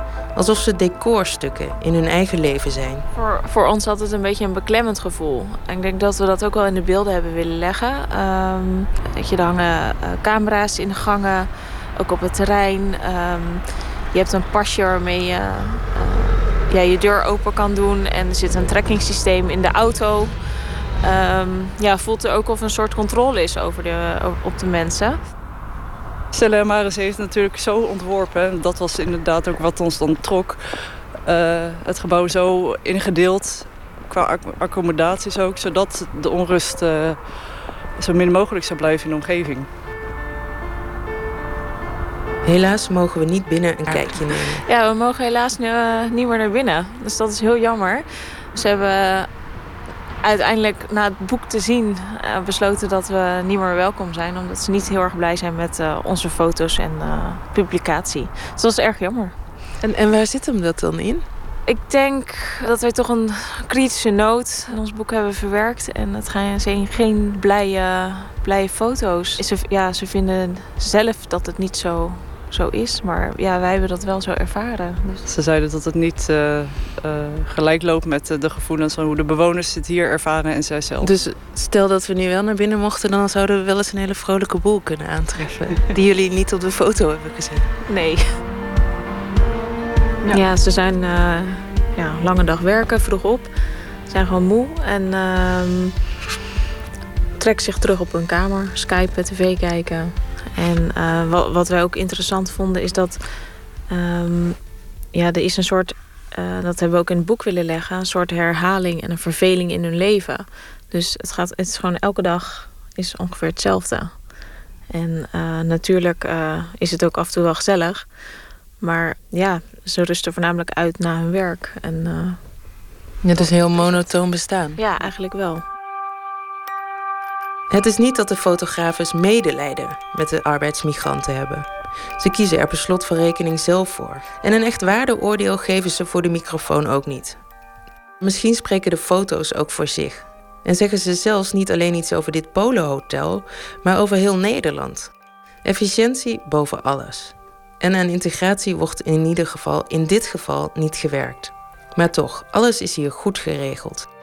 Alsof ze decorstukken in hun eigen leven zijn. Voor, voor ons altijd een beetje een beklemmend gevoel. En ik denk dat we dat ook wel in de beelden hebben willen leggen. Um, dat je, er hangen uh, camera's in de gangen, ook op het terrein. Um, je hebt een pasje waarmee je uh, ja, je deur open kan doen. En er zit een trekkingssysteem in de auto. Um, ja, voelt er ook of een soort controle is over de, op de mensen. Stella Maris heeft natuurlijk zo ontworpen. Dat was inderdaad ook wat ons dan trok. Uh, het gebouw zo ingedeeld, qua accommodaties ook, zodat de onrust uh, zo min mogelijk zou blijven in de omgeving. Helaas mogen we niet binnen een kijkje nemen. Ja, we mogen helaas nu, uh, niet meer naar binnen. Dus dat is heel jammer. Ze hebben uiteindelijk na het boek te zien uh, besloten dat we niet meer welkom zijn. Omdat ze niet heel erg blij zijn met uh, onze foto's en publicatie. Dus dat is erg jammer. En, en waar zit hem dat dan in? Ik denk dat wij toch een kritische noot in ons boek hebben verwerkt. En het zijn geen blije, blije foto's. Ze, ja, ze vinden zelf dat het niet zo zo is. Maar ja, wij hebben dat wel zo ervaren. Dus. Ze zeiden dat het niet uh, uh, gelijk loopt met de gevoelens van hoe de bewoners het hier ervaren en zijzelf. Dus stel dat we nu wel naar binnen mochten, dan zouden we wel eens een hele vrolijke boel kunnen aantreffen. die jullie niet op de foto hebben gezet. Nee. Ja, ja ze zijn uh, ja, lange dag werken, vroeg op. Ze zijn gewoon moe en uh, trekken zich terug op hun kamer. Skypen, tv kijken. En uh, wat, wat, wij ook interessant vonden is dat... Um, ja, er is een soort... Uh, dat hebben we ook in het boek willen leggen. Een soort herhaling en een verveling in hun leven. Dus het, gaat, het is gewoon elke dag is ongeveer hetzelfde. En uh, natuurlijk is het ook af en toe wel gezellig. Maar ja, ze rusten voornamelijk uit na hun werk. En, ja, het is heel monotoon bestaan. Ja, eigenlijk wel. Het is niet dat de fotografen medelijden met de arbeidsmigranten hebben. Ze kiezen er per slot van rekening zelf voor. En een echt waardeoordeel geven ze voor de microfoon ook niet. Misschien spreken de foto's ook voor zich. En zeggen ze zelfs niet alleen iets over dit Polenhotel, maar over heel Nederland. Efficiëntie boven alles. En aan integratie wordt in ieder geval in dit geval niet gewerkt. Maar toch, alles is hier goed geregeld.